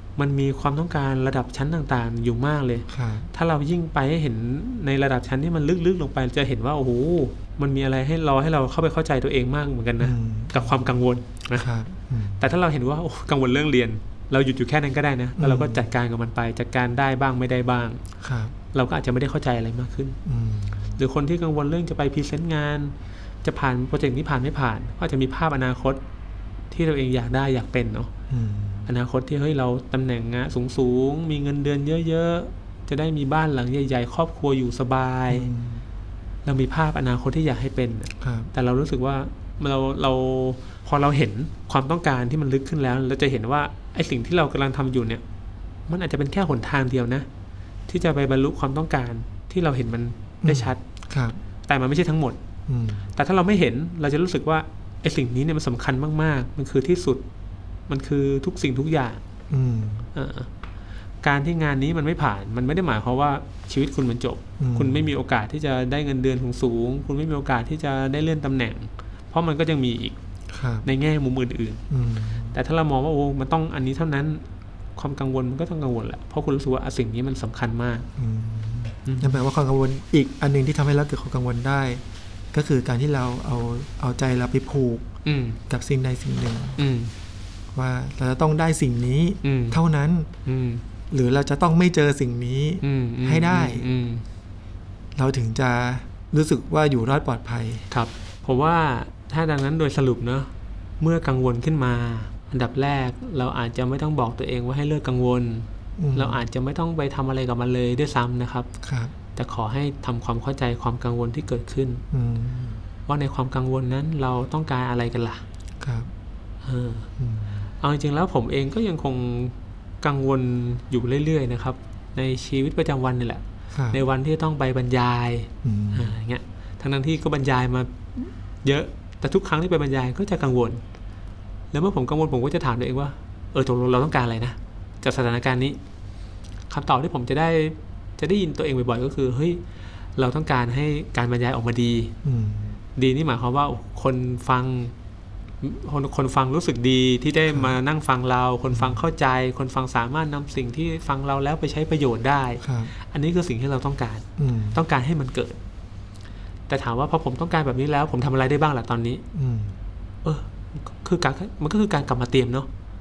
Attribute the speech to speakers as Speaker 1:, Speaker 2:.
Speaker 1: มันมีความต้องการระดับชั้นต่างๆ อยู่มากเลย
Speaker 2: ครับ
Speaker 1: ถ้าเรายิ่งไปให้เห็นในระดับชั้นที่มันลึกๆลงไปจะเห็นว่าโอ้โหมันมีอะไรให้รอให้เราเข้าไปเข้าใจตัวเองมากเหมือนกันนะ
Speaker 2: อืม
Speaker 1: กับความกังวลนะครับ
Speaker 2: อืม
Speaker 1: แต่ถ้าเราเห็นว่าโอ้กังวลเรื่องเรียน เราหยุดอยู่แค่นั้นก็ได้นะแล้วเราก็
Speaker 2: อืม
Speaker 1: จัดการกับมันไปจัดการได้บ้างไม่ได้บ้าง
Speaker 2: ครับ
Speaker 1: เราก็อาจจะไม่ได้เข้าใจอะไรมากขึ้น
Speaker 2: อืม
Speaker 1: หรือคนที่กังวลเรื่องจะไปพรีเซนต์งาน จะผ่านโปรเจกต์นี้ผ่านไม่ผ่านก็อาจจะมีภาพอนาคตที่ตัวเองอยากได้อยากเป็นเนาะ
Speaker 2: อืม
Speaker 1: อนาคตที่เฮ้ยเราตำแหน่งงานสูงๆ มีเงินเดือนเยอะๆ จะได้มีบ้านหลังใหญ่ๆ ครอบครัวอยู่สบาย
Speaker 2: อืม
Speaker 1: เรามีภาพอนาคตที่อยากให้เป็นน่ะ
Speaker 2: ครับ
Speaker 1: แต่เรารู้สึกว่าเราเราพอเราเห็นความต้องการที่มันลึกขึ้นแล้ว เราจะเห็นว่าไอ้สิ่งที่เรากำลังทำอยู่เนี่ย มันอาจจะเป็นแค่หนทางเดียวนะ ที่จะไปบรรลุความต้องการที่เราเห็นมันได้ชัด
Speaker 2: ครับ
Speaker 1: แต่มันไม่ใช่ทั้งหมด
Speaker 2: อืม
Speaker 1: แต่ถ้าเราไม่เห็นเราจะรู้สึกว่าไอ้สิ่งนี้เนี่ยมันสำคัญมากๆ มันคือที่สุด มันคือทุกสิ่งทุกอย่าง
Speaker 2: อืม
Speaker 1: เออการที่งานนี้มันไม่ผ่านมันไม่ได้หมายความว่าชีวิตคุณมันจบ
Speaker 2: อืม
Speaker 1: คุณไม่มีโอกาสที่จะได้เงินเดือนสูงๆคุณไม่มีโอกาสที่จะได้เลื่อนตำแหน่ง เพราะมันก็ยังมีอีก
Speaker 2: ครับ
Speaker 1: ในแง่มุมอื่น
Speaker 2: อืม
Speaker 1: ๆ แต่ถ้าเรามองว่าโอ้มันต้องอันนี้เท่านั้น ความกังวลมันก็ต้องกังวลแหละเพราะคุณรู้สึกว่าอ่ะสิ่งนี้มันสำคัญมาก
Speaker 2: อืม
Speaker 1: อืม
Speaker 2: นั่นแปลว่าความกังวลอีกอันหนึงที่ทำให้เราเกิดความกังวลได้ ก็คือการที่เราเอาเอาใจเราไปผูก
Speaker 1: อืม
Speaker 2: กับสิ่งใดสิ่งหนึ่ง
Speaker 1: อืม
Speaker 2: ว่าเราจะต้องได้สิ่งนี้
Speaker 1: อืม
Speaker 2: เท่านั้น
Speaker 1: อืม
Speaker 2: หรือเราจะต้องไม่เจอสิ่งนี้
Speaker 1: อืมอืม
Speaker 2: ให้ได้
Speaker 1: อืม
Speaker 2: เราถึงจะรู้สึกว่าอยู่รอดปลอดภัย
Speaker 1: ครับผมว่าถ้าดังนั้นโดยสรุปเนอะเมื่อกังวลขึ้นมา อันดับแรกเราอาจจะไม่ต้องบอกตัวเองว่าให้เลิกกังวล
Speaker 2: อืม
Speaker 1: เราอาจจะไม่ต้องไปทำอะไรกับมันเลยด้วยซ้ำนะครับ
Speaker 2: ครับ
Speaker 1: แต่ขอให้ทำความเข้าใจความกังวลที่เกิดขึ้น
Speaker 2: อืม
Speaker 1: ว่าในความกังวลนั้นเราต้องการอะไรกันล่ะ
Speaker 2: ครับ
Speaker 1: เออ
Speaker 2: อืม
Speaker 1: เอาจริงๆแล้วผมเองก็ยังคงกังวลอยู่เรื่อยๆนะครับ ในชีวิตประจำวันนี่แหละ
Speaker 2: ครับ
Speaker 1: ในวันที่ต้องไปบรรยาย
Speaker 2: อืม
Speaker 1: อ่าอย่างเงี้ยทั้งนั้นที่ก็บรรยายมาเยอะ แต่ทุกครั้งที่ไปบรรยายก็จะกังวล แล้วเมื่อผมกังวลผมก็จะถามตัวเองว่า เออตกลงเราต้องการอะไรนะ จากสถานการณ์นี้คำตอบที่ผมจะได้จะได้ยินตัวเองบ่อยๆก็คือ เฮ้ย เราต้องการให้การบรรยายออกมาดี
Speaker 2: อืม
Speaker 1: ดีนี่หมายความว่าคนฟังคนคนฟังรู้สึกดีที่ได้มานั่งฟังเรา คนฟังเข้าใจ คนฟังสามารถนำสิ่งที่ฟังเราแล้วไปใช้ประโยชน์ได้
Speaker 2: ครับ
Speaker 1: อันนี้คือสิ่งที่เราต้องการ
Speaker 2: อืม
Speaker 1: ต้องการให้มันเกิด แต่ถามว่าพอผมต้องการแบบนี้แล้ว ผมทำอะไรได้บ้างล่ะตอนนี้
Speaker 2: อืม
Speaker 1: เออคือการมันก็คือการกลับมาเตรียมเนาะ